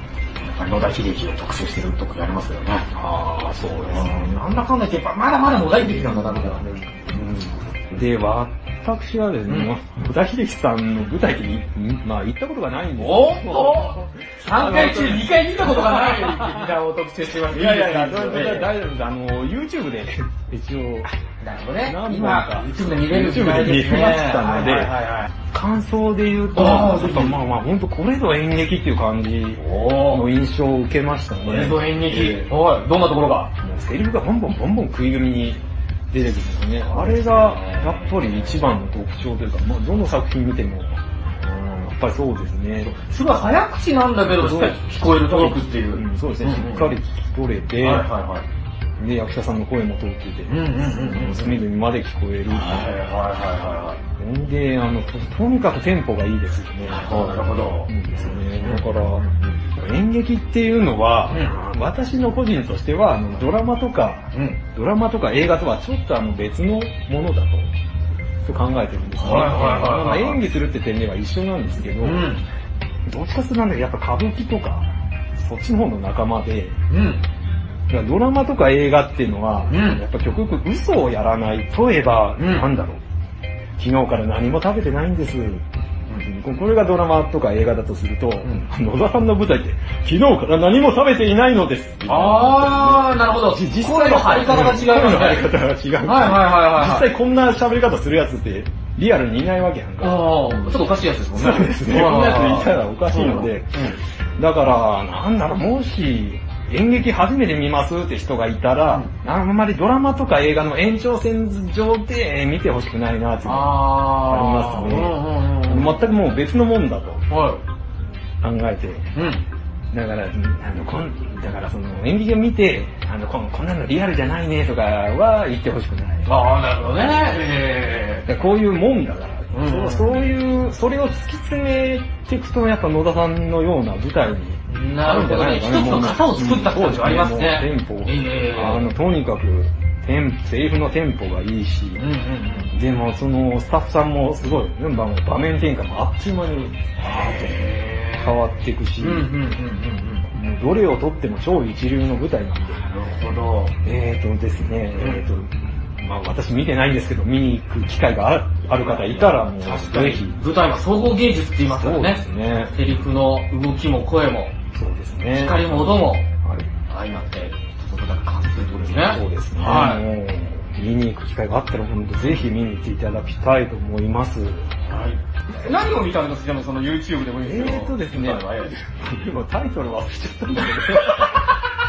ぱり野田秀樹を特集してるとこありますよね。ああ、そうですね。なんだかんだ言って、やっぱまだまだ野田秀樹なんだな、みたいなね。で、私はですね、小田秀樹さんの舞台ってい、まあ行ったことがないんですおっけどと !3 回中2回見たことがない劇団を特集してますいやいやいや、それは大丈夫です。あの、YouTube で、一応、なるほどね。何本今か、 YouTube で見れる時代です YouTube でね。見れましたのではいはいはい感想で言うと、ちああょっとまあまあ、本当これぞ演劇っていう感じおのー、印象を受けましたね。映像演劇え。えおい、どんなところがもうセリフがボンボンボンボン食い気味に出てくるんですよね。あれが、やっぱり一番の特徴というか、まあ、どの作品見ても、うんやっぱりそうですね。すごい早口なんだけど、しっかり聞こえるトークっていう。んそうですね、しっかり聞き取れうんて、うん。はいはいはい。で、役者さんの声も通ってて、うんうんうんうん。隅々まで聞こえる。はいはいはほんで、あの、ととにかくテンポがいいですよね。いはい。なるほどい。いですよね。だから、演劇っていうのは、う私の個人としては、あのドラマとか、うん。ドラマとか映画とはちょっとあの別のものだと、と考えてるんですね。はいはいはいはいまあ演技するって点では一緒なんですけど、うん。どっちかするとなんかやっぱ歌舞伎とか、そっちの方の仲間で、うん。だからドラマとか映画っていうのは、うんやっぱ極力嘘をやらない。例えば、うんなんだろう。昨日から何も食べてないんです。ここれがドラマとか映画だとすると、ん野田さんの舞台って、昨日から何も食べていないのです。あー、なるほど。じ実声際の張り方が違いますね。声の張りはい方が違う。はいはい実はい。際こんな喋り方するやつって、リアルにいないわけやんか。あー、ちょっとおかしいやつですもんね。そうですね。あーこんなやついたらおかしいので、だから、なんだろう、もし、演劇初めて見ますって人がいたら、あんまりドラマとか映画の延長線上でえー見てほしくないなっていうのがあー。ありますうんうんうん。全くもう別のもんだと考はえて、い。うん。だから、あのこんだからその演劇を見て、あのこんこんなのリアルじゃないねとかは言ってほしくない。ああ、なるほどね。えこういうもんだから、うんそうそういう、それを突き詰めていくと、やっぱ野田さんのような舞台にえなるほどね。一つの型を作った感じはありますね。テンポ、ええあの、とにかく、テンセリフのテンポがいいし、うんうんうん。でもそのスタッフさんもすごい、メンバーも場面転換もあっという間にへ変わっていくし、えうんうんうんうんうん。もうどれをとっても超一流の舞台なんで、なるほど。えーとですね、うんえーと、まあ私見てないんですけど、見に行く機会があるある方いたらもう、確かぜにひ。舞台は総合芸術って言いますかそらうでねす。ね。セリフの動きも声も、そうですね。光も音もはい相まって、そこだけ感じてるってことですね。そうですね。はい。もう見に行く機会があったら、本当ぜひ見に行っていただきたいと思います。はい。何を見たんですかでもその YouTube でもいいえですけど。ーっとですね舞台はえ、でもタイトル忘れちゃったんだけ ど。